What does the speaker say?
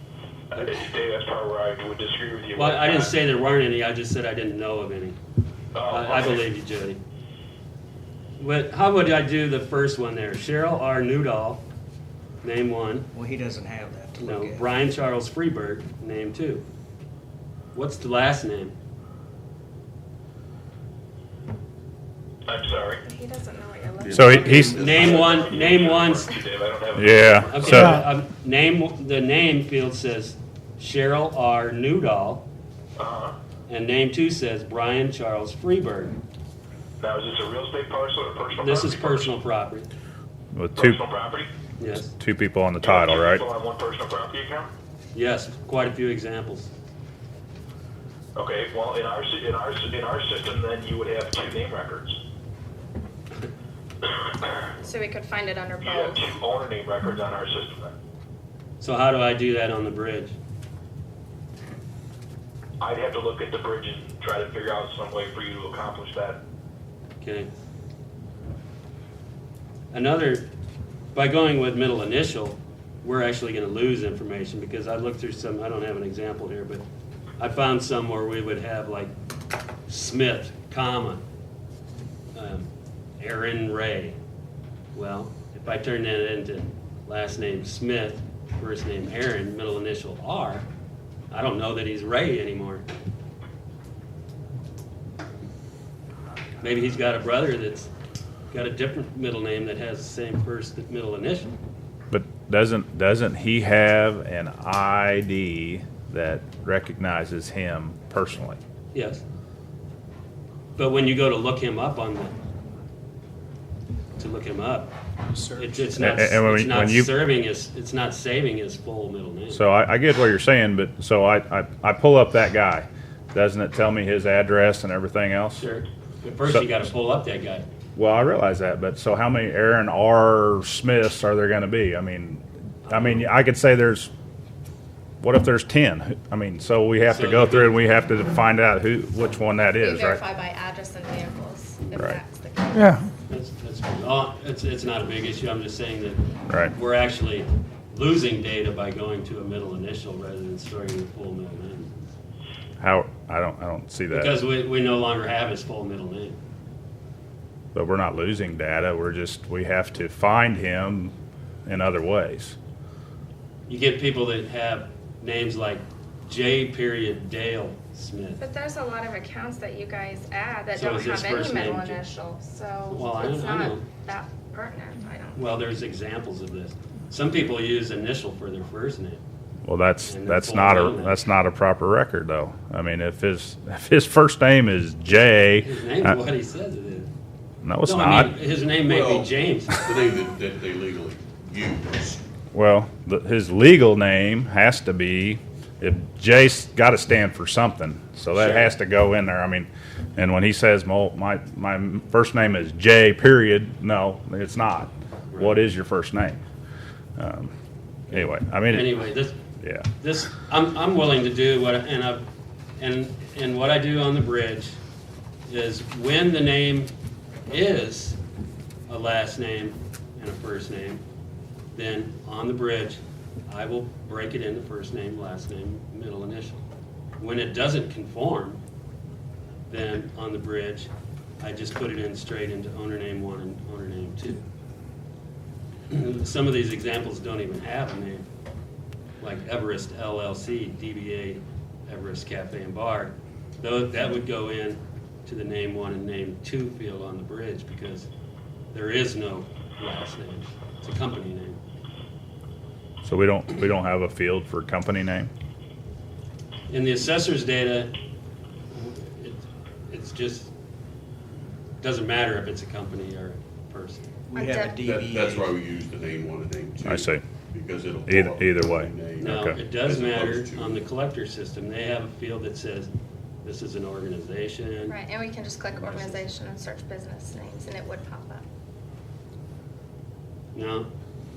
uh, Dave, that's probably where I would disagree with you. Well, I didn't say there weren't any, I just said I didn't know of any. Oh, I, I okay. believe you, Jody. But how would I do the first one there? Cheryl R. Newdall, name one. Well, he doesn't have that to No, look at. Brian Charles Freeberg, name two. What's the last name? I'm sorry. He doesn't know what you're looking So he- he's, Name one, name one. Dave, I don't have a- yeah, Okay, so, um, name, the name field says Cheryl R. Newdall, Uh-huh. and name two says Brian Charles Freeberg. Now, is this a real estate parcel or a personal This is property? personal property, with two, Personal property? yes. two people on the title, right? People on one personal property account? Yes, quite a few examples. Okay, well, in our, si- in our, si- in our system, then you would have two name records. at. So we could find it under You have both. two owner name records on our system then. So how do I do that on the bridge? I'd have to look at the bridge and try to figure out some way for you to accomplish that. Okay. Another, by going with middle initial, we're actually gonna lose information because I looked through some, I don't have an example here, but I found some where we would have like Smith, comma, um, Aaron Ray. Well, if I turn that into last name Smith, first name Aaron, middle initial R, I don't know that he's Ray anymore. Maybe he's got a brother that's got a different middle name that has the same first middle initial. But doesn't, doesn't he have an ID that recognizes him personally? Yes. But when you go to look him up on the, to look him up, it's, it's not, And- and when it's you- not when you- serving his, it's not saving his full middle name. So I, I get what you're saying, but, so I, I, I pull up that guy. Doesn't it tell me his address and everything else? Sure. But first So- you gotta pull up that guy. Well, I realize that, but so how many Aaron R. Smiths are there going to be? I mean, I mean, I could say there's. What if there's ten? I mean, so we have So to go the- through and we have to find out who which one that We is, verify right? by address and vehicles, if Right. that's the case. Yeah, That's, that's, oh, it's, it's not a big issue. I'm just saying that Right. we're actually losing data by going to a middle initial rather than storing the full middle name. How I don't I don't see that. Because we, we no longer have his full middle name. But we're not losing data. We're just we have to find him in other ways. You get people that have names like J. Period Dale Smith. But there's a lot of accounts that you guys add that So don't is his have any first middle name J- initial, Well, so I it's don't- I not don't know. that pertinent, I don't. Well, there's examples of this. Some people use initial for their first name. Well, that's And that's full not a name. that's not a proper record though. I mean, if his if his first name is Jay, His name's uh, what he says it is. no, it's no, not. I mean, his name may Well- be James. the name that, that they legally use. Well, the, his legal name has to be, if Jay's got to stand for something, so that Sure. has to go in there. I mean, and when he says, "Well, my my first name is Jay," period. No, it's not. What is your first name? Um, anyway, I mean, it- Anyway, this yeah, this I'm, I'm willing to do what and I and and what I do on the bridge is when the name is a last name and a first name, then on the bridge I will break it into first name, last name, middle initial. When it doesn't conform, then on the bridge I just put it in straight into owner name one and owner name two. Some of these examples don't even have a name like Everest LLC, DBA Everest Cafe and Bar, though that would go in to the name one and name two field on the bridge because there is no last name. It's a company name. so we don't we don't have a field for company name. In the assessor's data, it, it's just, doesn't matter if it's a company or a person. We have a That, that's why DBA. we use the name one and name two. I see. Because it'll. Either- pull up either the way. name. Now, Okay. it does As matter opposed to- on the collector system. They have a field that says, this is an organization. Right, and we can just click organization and search business names, and it would pop up. Now,